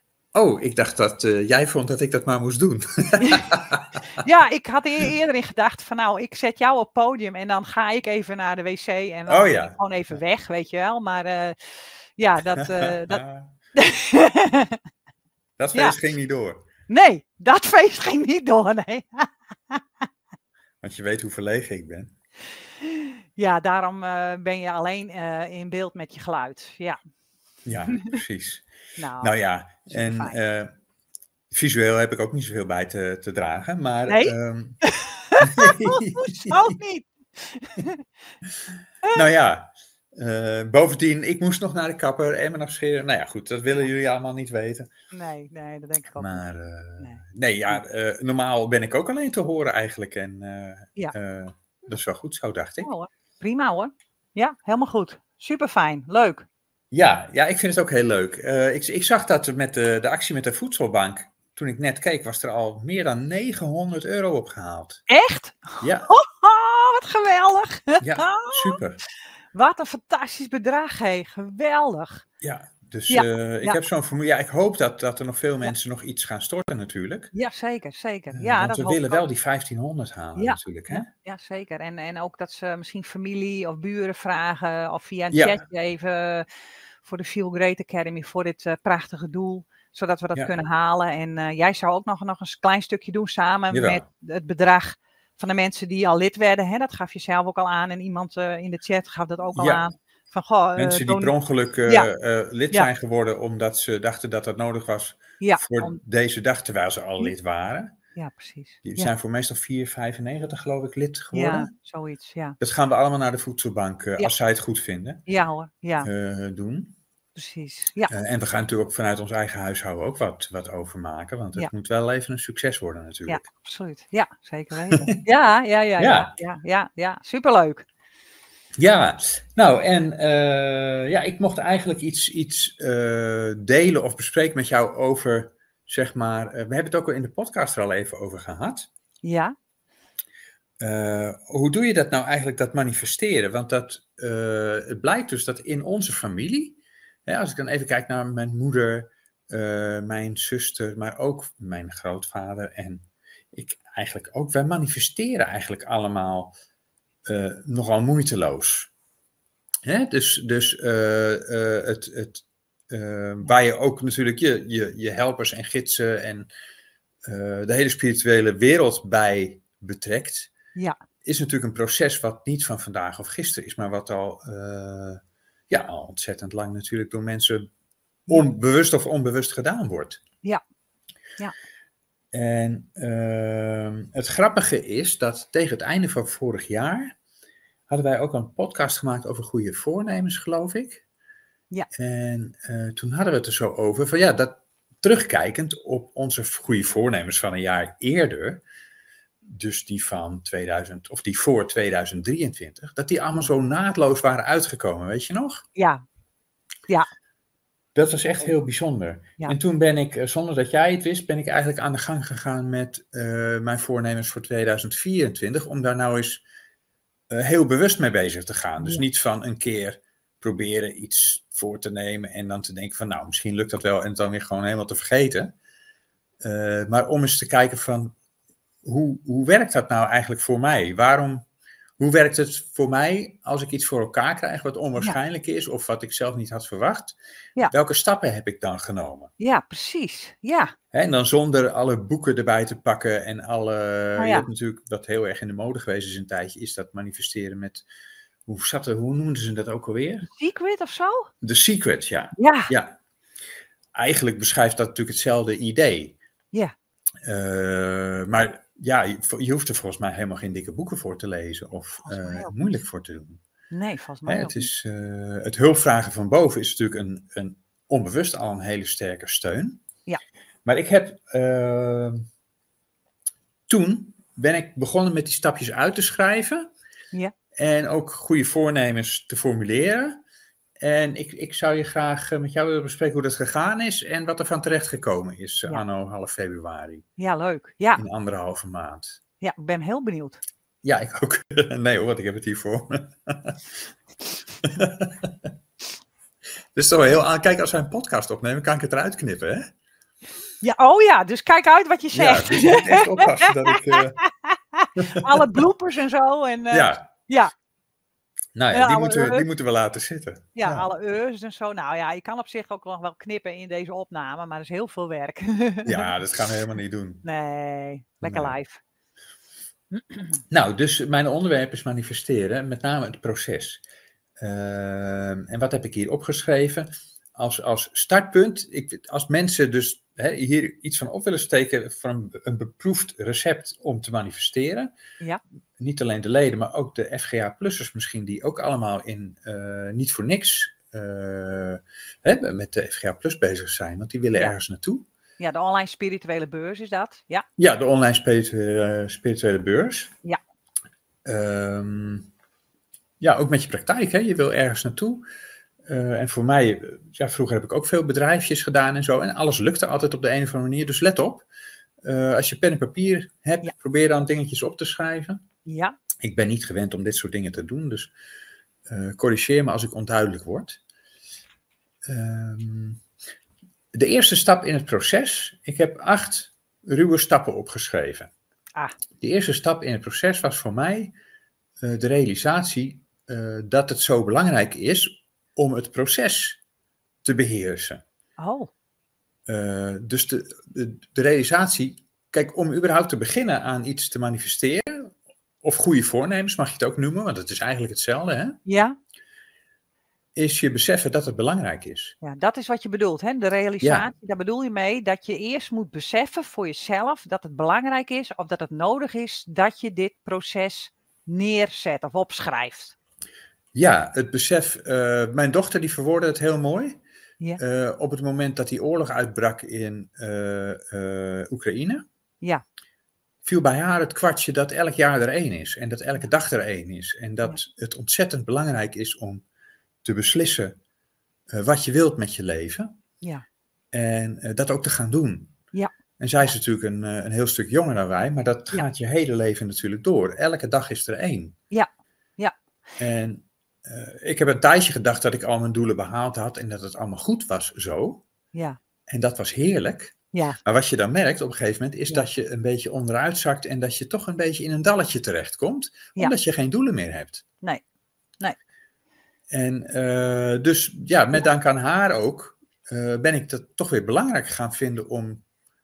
Oh, ik dacht dat eh, jij vond dat ik dat maar moest doen. Ja, ik had eer- eerder in gedachten van, nou, ik zet jou op het podium en dan ga ik even naar de wc en dan Oh ben ja. ik gewoon even weg, weet je wel. Maar eh, ja, dat... eh, dat... Dat Ja. feest ging niet door. nee, dat feest ging niet door, nee. Want je weet hoe verlegen ik ben. Ja, daarom eh, ben je alleen eh, in beeld met je geluid. Ja, Ja, precies. nou. Nou ja, en superfijn. eh, visueel heb ik ook niet zoveel bij te, te dragen. Maar, Nee? ehm, Oh, Hoezo niet? nou ja, eh, bovendien, ik moest nog naar de kapper en me nog scheren. Nou ja, goed, dat willen jullie allemaal niet weten. Nee, nee, dat denk ik ook niet. Maar eh, Nee. nee. ja, eh, normaal ben ik ook alleen te horen eigenlijk. En eh, Ja. eh, dat is wel goed zo, dacht ik. Nou hoor, Prima hoor. Ja, helemaal goed. Super fijn. Leuk. Ja, ja, ik vind het ook heel leuk. Eh, ik, ik zag dat met de, de actie met de voedselbank. Toen ik net keek, was er al meer dan 900 euro opgehaald. Echt? Ja, Oh, wat geweldig. ja super. Wat een fantastisch bedrag, hé. Geweldig. Ja, dus Ja, eh, ik ja. heb zo'n vermoeden. Ja, ik hoop dat, dat er nog veel mensen nog iets gaan storten natuurlijk. Ja, zeker, zeker. Eh, Ja, Want dat we hoop willen ik ook. wel die 1500 halen Ja, natuurlijk. Hè? Ja, ja, zeker. En, en ook dat ze misschien familie of buren vragen of via een Ja. chat even voor de Feel Great Academy, voor dit eh, prachtige doel, zodat we dat Ja. kunnen halen. En eh, jij zou ook nog, nog een klein stukje doen samen Jawel. met het bedrag van de mensen die al lid werden. Hè? Dat gaf je zelf ook al aan en iemand eh, in de chat gaf dat ook al Ja. aan. Van, goh, eh, Mensen die don- per ongeluk eh, Ja. eh, lid Ja. zijn geworden omdat ze dachten dat dat nodig was ja, voor om- deze dag, terwijl ze al lid waren. ja, precies. Die Ja, zijn voor meestal 4,95 geloof ik lid geworden. ja, zoiets. Ja. Dat gaan we allemaal naar de voedselbank, eh, Ja. als zij het goed vinden, ja hoor, ja, eh, doen. precies. Ja, Eh, en we gaan natuurlijk ook vanuit ons eigen huishouden ook wat, wat overmaken. Want het Ja. moet wel even een succes worden natuurlijk. Ja, absoluut. Ja, zeker weten. ja, ja, ja, ja, Ja. ja, ja, ja. Superleuk. Ja, nou en eh, ja, ik mocht eigenlijk iets, iets eh, delen of bespreken met jou over, zeg maar, eh, we hebben het ook al in de podcast er al even over gehad. Ja, Eh, hoe doe je dat nou eigenlijk, dat manifesteren? Want dat, eh, het blijkt dus dat in onze familie Hè, als ik dan even kijk naar mijn moeder, eh, mijn zuster, maar ook mijn grootvader en ik eigenlijk ook. Wij manifesteren eigenlijk allemaal eh, nogal moeiteloos. Hè? Dus, dus eh, eh, het, het, eh, waar je ook natuurlijk je, je, je helpers en gidsen en eh, de hele spirituele wereld bij betrekt, Ja. is natuurlijk een proces wat niet van vandaag of gisteren is, maar wat al, eh, ja, al ontzettend lang natuurlijk door mensen onbewust of onbewust gedaan wordt. Ja. Ja. En ehm, het grappige is dat tegen het einde van vorig jaar hadden wij ook een podcast gemaakt over goede voornemens, geloof ik. Ja. En eh, toen hadden we het er zo over van ja, dat terugkijkend op onze goede voornemens van een jaar eerder, dus die van 2000 of die voor 2023, dat die allemaal zo naadloos waren uitgekomen, weet je nog? ja, Dat was echt heel bijzonder. Ja. En toen ben ik, eh, zonder dat jij het wist, ben ik eigenlijk aan de gang gegaan met eh, mijn voornemens voor 2024. Om daar nou eens eh, heel bewust mee bezig te gaan. Dus Ja. niet van een keer proberen iets voor te nemen en dan te denken van nou, misschien lukt dat wel en het dan weer gewoon helemaal te vergeten. Eh, maar om eens te kijken van hoe, hoe werkt dat nou eigenlijk voor mij? Waarom, hoe werkt het voor mij als ik iets voor elkaar krijg wat onwaarschijnlijk is of wat ik zelf niet had verwacht? welke stappen heb ik dan genomen? ja, precies. Ja, Hè, En dan zonder alle boeken erbij te pakken en alle. Je Oh ja. hebt natuurlijk wat heel erg in de mode geweest is een tijdje, is dat manifesteren met. Hoe, zat er, hoe noemden ze dat ook alweer? secret of zo? The Secret, ja. Ja, Ja. Eigenlijk beschrijft dat natuurlijk hetzelfde idee. Ja. Eh, maar ja, je, je hoeft er volgens mij helemaal geen dikke boeken voor te lezen of Volgens mij eh, ook moeilijk voor te doen. nee, volgens mij Hè, ook het, niet. is, eh, het hulpvragen van boven is natuurlijk een, een onbewust al een hele sterke steun. Ja. Maar ik heb eh, toen ben ik begonnen met die stapjes uit te schrijven. Ja. En ook goede voornemens te formuleren. En ik, ik zou je graag eh, met jou willen bespreken hoe dat gegaan is en wat er van terecht gekomen is eh, Ja. anno half februari, Ja, leuk. Ja, in anderhalve maand. ja, ik ben heel benieuwd. Ja, ik ook. Nee hoor, want ik heb het hier voor me. Dus toch wel heel aan. Kijk, als wij een podcast opnemen, kan ik het eruit knippen, hè? Ja, oh ja, dus kijk uit wat je Ja, zegt. dus ik moet echt oppassen dat ik... eh, Alle bloepers en zo. En, eh, ja, ja. Nou ja, Ja, die alle moeten, we- die rug. moeten we laten zitten. alle eus en zo. Nou ja, je kan op zich ook nog wel knippen in deze opname, maar dat is heel veel werk. Ja, dat gaan we helemaal niet doen. Nee, lekker Nee. live. Nou, dus mijn onderwerp is manifesteren, met name het proces. Ehm, en wat heb ik hier opgeschreven? Als, als startpunt, ik, als mensen dus hè, hier iets van op willen steken van een, een beproefd recept om te manifesteren. Ja. Niet alleen de leden, maar ook de FGA-plussers misschien, die ook allemaal in eh, niet voor niks eh, hè, met de FGA-plus bezig zijn, want die willen Ja. ergens naartoe. Ja, de online spirituele beurs is dat. Ja, Ja, de online spirituele, eh, spirituele beurs. Ja. Ehm, ja, ook met je praktijk. Hè? Je wil ergens naartoe. Eh, en voor mij, eh, ja, vroeger heb ik ook veel bedrijfjes gedaan en zo. En alles lukte altijd op de een of andere manier. Dus let op. Eh, als je pen en papier hebt, Ja. probeer dan dingetjes op te schrijven. ja, Ik ben niet gewend om dit soort dingen te doen. Dus eh, corrigeer me als ik onduidelijk word. Ehm, de eerste stap in het proces. Ik heb acht ruwe stappen opgeschreven. Ah. De eerste stap in het proces was voor mij eh, de realisatie eh, dat het zo belangrijk is om het proces te beheersen. oh, Eh, dus de, de, de realisatie, kijk, om überhaupt te beginnen aan iets te manifesteren, of goede voornemens mag je het ook noemen, want het is eigenlijk hetzelfde, hè? ja. is je beseffen dat het belangrijk is. Ja, dat is wat je bedoelt, hè? De realisatie, daar bedoel je mee dat je eerst moet beseffen voor jezelf dat het belangrijk is of dat het nodig is dat je dit proces neerzet of opschrijft. Ja, het besef, eh, mijn dochter die verwoordde het heel mooi. Ja. Eh, op het moment dat die oorlog uitbrak in eh, eh, Oekraïne, Ja. viel bij haar het kwartje dat elk jaar er één is en dat elke dag er één is. En dat het ontzettend belangrijk is om te beslissen eh, wat je wilt met je leven Ja, en eh, dat ook te gaan doen. Ja. En zij is natuurlijk een, eh, een heel stuk jonger dan wij, maar dat Ja. gaat je hele leven natuurlijk door. Elke dag is er één. Ja, ja. En eh, ik heb een tijdje gedacht dat ik al mijn doelen behaald had en dat het allemaal goed was zo. Ja, En dat was heerlijk. ja, Maar wat je dan merkt op een gegeven moment is Ja. dat je een beetje onderuit zakt en dat je toch een beetje in een dalletje terechtkomt, Ja. omdat je geen doelen meer hebt. Nee. Nee. En eh, dus ja, met dank aan haar ook eh, ben ik dat toch weer belangrijk gaan vinden om